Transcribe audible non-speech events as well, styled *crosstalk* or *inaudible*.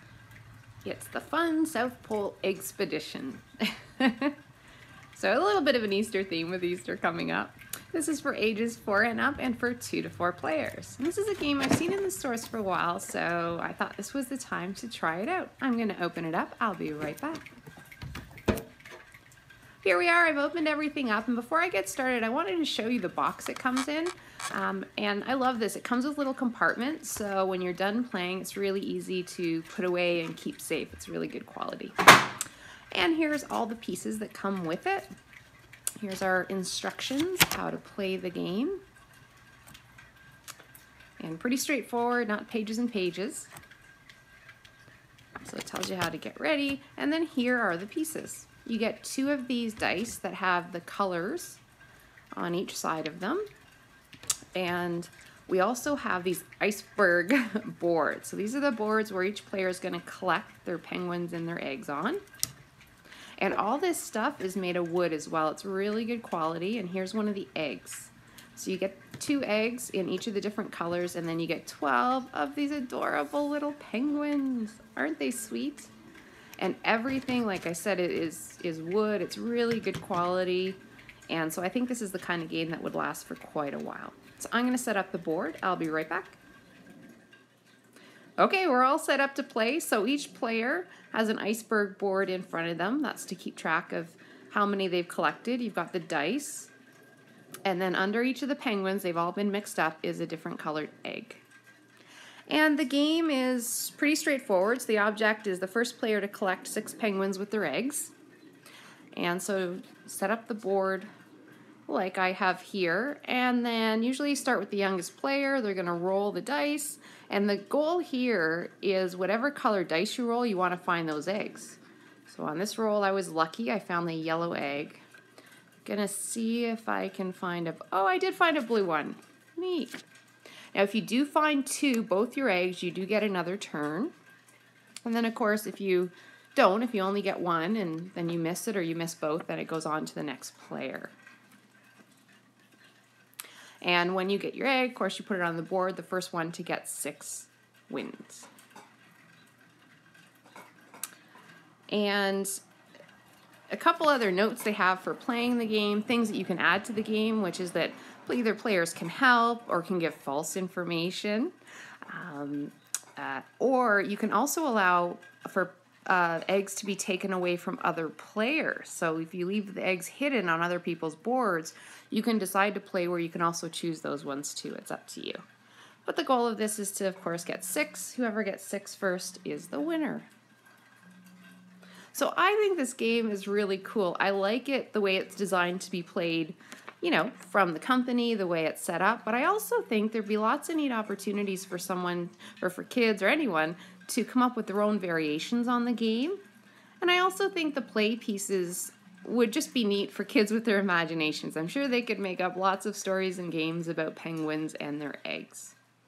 It's the fun South Pole Expedition. *laughs* so a little bit of an Easter theme with Easter coming up. This is for ages 4 and up and for 2 to 4 players. And this is a game I've seen in the stores for a while, so I thought this was the time to try it out. I'm going to open it up. I'll be right back. Here we are, I've opened everything up, and before I get started, I wanted to show you the box it comes in. Um, and I love this. It comes with little compartments, so when you're done playing, it's really easy to put away and keep safe. It's really good quality. And here's all the pieces that come with it. Here's our instructions, how to play the game. And pretty straightforward, not pages and pages. So it tells you how to get ready. And then here are the pieces. You get two of these dice that have the colors on each side of them. And we also have these iceberg *laughs* boards. So these are the boards where each player is going to collect their penguins and their eggs on. And all this stuff is made of wood as well. It's really good quality. And here's one of the eggs. So you get two eggs in each of the different colors, and then you get 12 of these adorable little penguins. Aren't they sweet? And everything, like I said, it is, is wood. It's really good quality. And so I think this is the kind of game that would last for quite a while. So I'm going to set up the board. I'll be right back. Okay, we're all set up to play. So each player has an iceberg board in front of them. That's to keep track of how many they've collected. You've got the dice. And then under each of the penguins, they've all been mixed up, is a different colored egg. And the game is pretty straightforward. So the object is the first player to collect six penguins with their eggs. And so set up the board like I have here. And then usually start with the youngest player. They're going to roll the dice. And the goal here is whatever color dice you roll, you want to find those eggs. So on this roll, I was lucky. I found the yellow egg. Gonna see if I can find a... Oh, I did find a blue one. Neat. Now, if you do find two, both your eggs, you do get another turn. And then, of course, if you don't, if you only get one and then you miss it or you miss both, then it goes on to the next player. And when you get your egg, of course, you put it on the board. The first one to get six wins. And a couple other notes they have for playing the game, things that you can add to the game, which is that either players can help or can give false information. Um, uh, or you can also allow for uh, eggs to be taken away from other players. So if you leave the eggs hidden on other people's boards, you can decide to play where you can also choose those ones too. It's up to you. But the goal of this is to, of course, get six. Whoever gets six first is the winner. So I think this game is really cool. I like it the way it's designed to be played you know, from the company, the way it's set up. But I also think there'd be lots of neat opportunities for someone or for kids or anyone to come up with their own variations on the game. And I also think the play pieces would just be neat for kids with their imaginations. I'm sure they could make up lots of stories and games about penguins and their eggs.